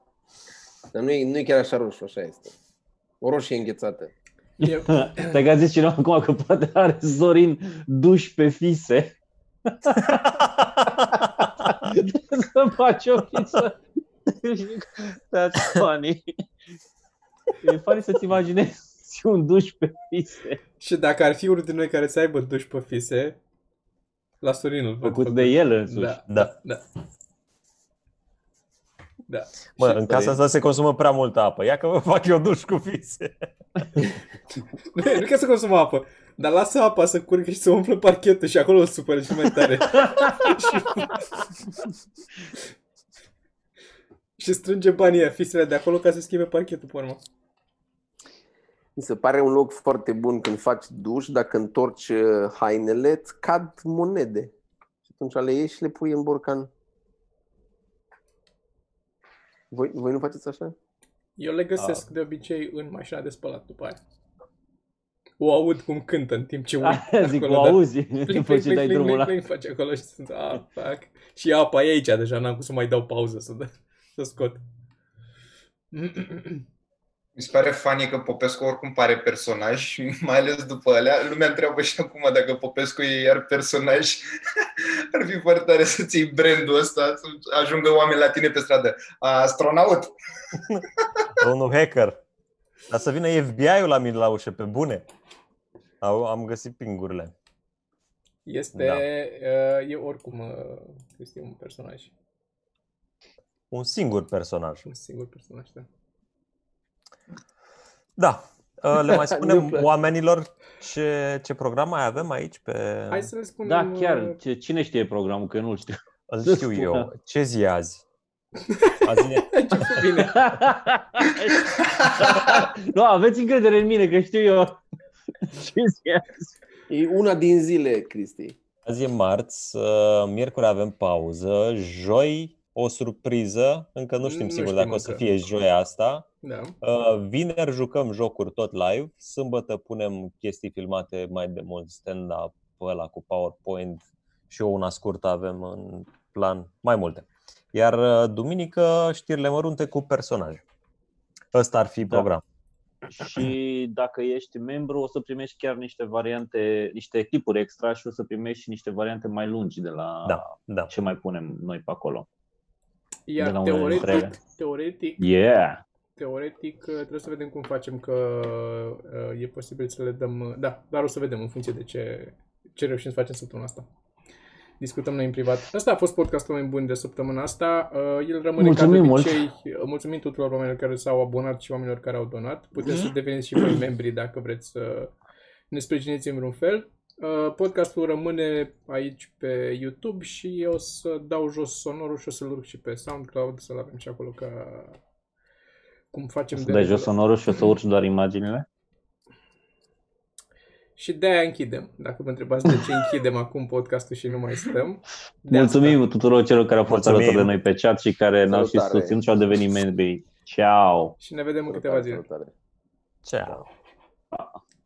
Dar nu e, nu e chiar așa roșu, așa este. O roșie înghețată. Eu, Te că a zis cineva acum că poate are Zorin duș pe fise. Să faci o fisă. That's funny. E funny să-ți imaginezi un duș pe fise și dacă ar fi unul din noi care să aibă duș pe fise, la Sorin îl văd făcut de el însuși. Da, Da. da. Da. Mă, Și- în casa asta se consumă prea multă apă. Ia că vă fac eu duș cu fise. Nu, nu că să consumă apă, dar lasă apa să curgă și să umflă parchetul și acolo îl supără și mai tare. și... și strânge banii aia, fisele de acolo ca să schimbe parchetul pe urmă. Mi se pare un loc foarte bun când faci duș, dacă întorci uh, hainele, îți cad monede. Și atunci le iei și le pui în borcan. Voi, voi nu faceți așa? Eu le găsesc Ah. de obicei în mașina de spălat după aia. O aud cum cântă în timp ce uit Aia zic, o acolo, da. auzi Pling, după pling, ce dai pling, drumul pling, la... pling, face acolo și sunt, ah, fuck. Și apa e aici deja, n-am cum să mai dau pauză să, dă, să scot. Mi se pare funny că Popescu oricum pare personaj și mai ales după alea, lumea întreabă și acum dacă Popescu e iar personaj. Ar fi foarte tare să-ți iei brandul ăsta, să ajungă oameni la tine pe stradă. Astronaut! Domnul hacker. Dar să vină FBI-ul la mine la ușă, pe bune. Au, am găsit pingurile. Este, Da. uh, e oricum, uh, este un personaj, Un singur personaj. un singur personaj, da. Da. Uh, Le mai Nu-mi spunem place. oamenilor ce, ce program mai avem aici pe... Hai să le spunem... Da, chiar, uh, ce, cine știe programul, că eu nu-l știu. Îl știu eu. Ce zi e azi? Azi e... a început bine. nu, aveți încredere în mine, că știu eu. Ce zi e azi? E una din zile, Cristi. Azi e marți, uh, miercuri avem pauză, joi o surpriză, încă nu știm Nu sigur știm dacă o să încă. fie joia asta. Da. Uh, Vineri jucăm jocuri tot live, sâmbătă punem chestii filmate mai de mult stand-up, ăla cu PowerPoint și eu una scurtă avem în plan, mai multe. Iar uh, duminică știrile mărunte cu personaje. Ăsta ar fi Da. program. Și dacă ești membru, o să primești chiar niște variante, niște clipuri extra și o să primești și niște variante mai lungi de la Da, da. ce mai punem noi pe acolo. De Iar la unele dintre ele. teoretic, teoretic, Yeah! teoretic uh, trebuie să vedem cum facem că uh, e posibil să le dăm... uh, Da, dar o să vedem în funcție de ce, ce reușim să facem săptămâna asta. Discutăm noi în privat. Asta a fost podcastul mai bun de săptămâna asta. Uh, El rămâne Mulțumim ca de mult! obicei. Uh, Mulțumim tuturor oamenilor care s-au abonat și oamenilor care au donat. Puteți să deveniți și voi membri dacă vreți să ne sprijiniți în vreun fel. Uh, Podcastul rămâne aici pe YouTube și eu o să dau jos sonorul și o să-l urc și pe SoundCloud, să-l avem și acolo ca cum facem Să de dai jos regulă. sonorul și o să urci doar imaginile? Și de-aia închidem. Dacă vă întrebați de ce închidem acum podcastul și nu mai stăm. de Mulțumim tuturor celor care au fost Mulțumim. alături de noi pe chat și care ne-au și Salutare. susținut și au devenit membri. Ciao! asta. Și ne vedem în câteva zile. Salutare. Ciao.